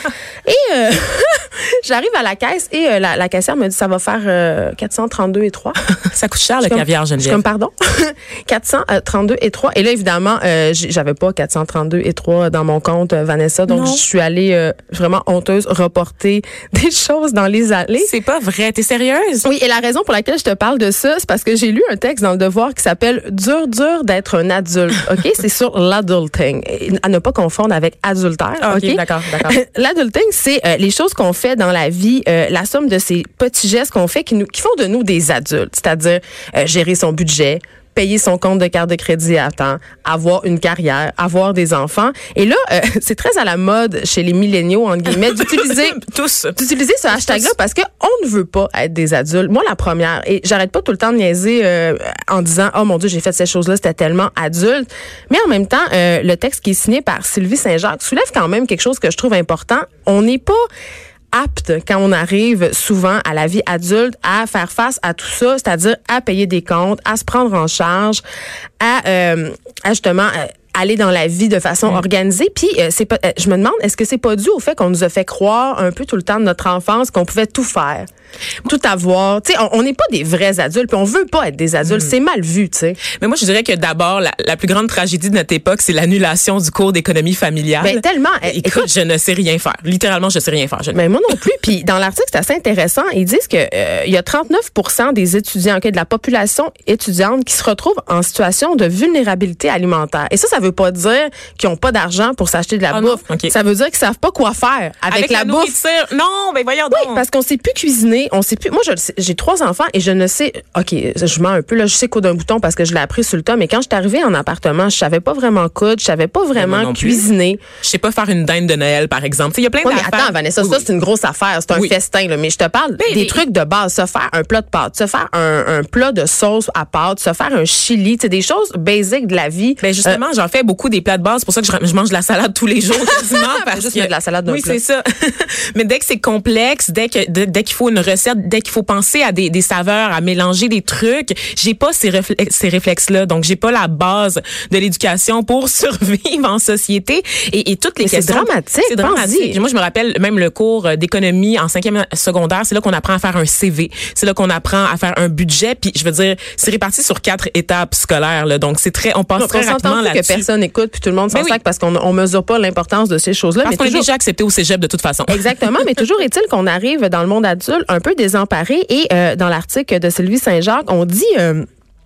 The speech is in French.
et euh, j'arrive à la caisse et la, la, caissière me dit, ça va faire 432 et 3. ça coûte cher, le caviar, Geneviève. Je suis comme, pardon? 432 et 3. Et là, évidemment, j'avais pas 432 et 3 dans mon compte, Vanessa. Donc, je suis allée vraiment honteuse reporter des choses dans les allées. C'est pas vrai, t'es sérieuse? Oui, et la raison pour laquelle je te parle de ça, c'est parce que j'ai lu un texte dans le Devoir qui s'appelle Dur, dur d'être un adulte. OK? c'est sur l'adulting. À ne pas confondre avec adultère. Ah, OK, d'accord, d'accord. l'adulting, c'est euh, les choses qu'on fait dans la vie, euh, la somme de ces petits gestes qu'on fait qui, nous, qui font de nous des adultes. C'est-à-dire euh, gérer son budget, payer son compte de carte de crédit à temps, avoir une carrière, avoir des enfants. Et là, euh, c'est très à la mode chez les milléniaux, en guillemets, d'utiliser Tous. d'utiliser ce hashtag-là parce que on ne veut pas être des adultes. Moi, la première, et j'arrête pas tout le temps de niaiser euh, en disant, oh mon Dieu, j'ai fait ces choses-là, c'était tellement adulte. Mais en même temps, euh, le texte qui est signé par Sylvie Saint-Jacques soulève quand même quelque chose que je trouve important. On n'est pas apte quand on arrive souvent à la vie adulte à faire face à tout ça, c'est-à-dire à payer des comptes, à se prendre en charge, à, euh, à justement euh, aller dans la vie de façon organisée. Puis euh, c'est pas, euh, je me demande, est-ce que c'est pas dû au fait qu'on nous a fait croire un peu tout le temps de notre enfance qu'on pouvait tout faire, tout avoir. Tu sais, on n'est pas des vrais adultes, puis on veut pas être des adultes. C'est mal vu, tu sais. Mais moi, je dirais que d'abord, la, la plus grande tragédie de notre époque, c'est l'annulation du cours d'économie familiale. Ben tellement. euh, Écoute, je ne sais rien faire. Littéralement, je sais rien faire. Je ne- Mais moi non plus. Puis dans l'article, c'est assez intéressant. Ils disent que euh, il y a 39% des étudiants, de la population étudiante qui se retrouvent en situation de vulnérabilité alimentaire. Et ça, ça veut pas dire qu'ils ont pas d'argent pour s'acheter de la Ah bouffe. Ça veut dire qu'ils savent pas quoi faire avec, la, bouffe. Non, mais voyons Oui, donc. parce qu'on sait plus cuisiner, on sait plus. Moi, j'ai trois enfants et je ne sais. Ok, je mens un peu là. Je sais coudre un bouton parce que je l'ai appris sur le tas. Mais quand je suis arrivée en appartement, je savais pas vraiment coudre, je savais pas vraiment cuisiner. Je sais pas faire une dinde de Noël, par exemple. Il y a plein Oui, mais d'affaires. attends, Vanessa, Oui, ça, oui. c'est une grosse affaire. C'est un Oui. festin, là. Mais je te parle Mais- des mais- trucs de base. Se faire un plat de pâtes, se faire un, un plat de sauce à pâtes, se faire un chili, sais, des choses basiques de la vie. Ben justement, j'en fais beaucoup des plats de base. C'est pour ça que je, je mange de la salade tous les jours quasiment. parce juste que- de la salade Oui, c'est ça. Mais dès que c'est complexe, dès que dès, dès qu'il faut une recette, dès qu'il faut penser à des, des saveurs, à mélanger des trucs, j'ai pas ces, réflexes, ces réflexes-là. Donc j'ai pas la base de l'éducation pour survivre en société et, et toutes les Mais c'est questions. dramatique, C'est dramatique. Moi, je me rappelle même le cours euh, d'économie en cinquième secondaire. C'est là qu'on apprend à faire un CV. C'est là qu'on apprend à faire un budget. Puis je veux dire, c'est réparti sur quatre étapes scolaires. Là. Donc c'est très, on passe Donc, très on rapidement plus que là-dessus. personne écoute puis tout le monde s'en Ben oui. sac parce qu'on on mesure pas l'importance de ces choses-là. Parce qu'on est toujours- déjà accepté au cégep de toute façon. Exactement, mais toujours est-il qu'on arrive dans le monde adulte un peu désemparé et euh, dans l'article de Sylvie Saint-Jacques, on dit euh,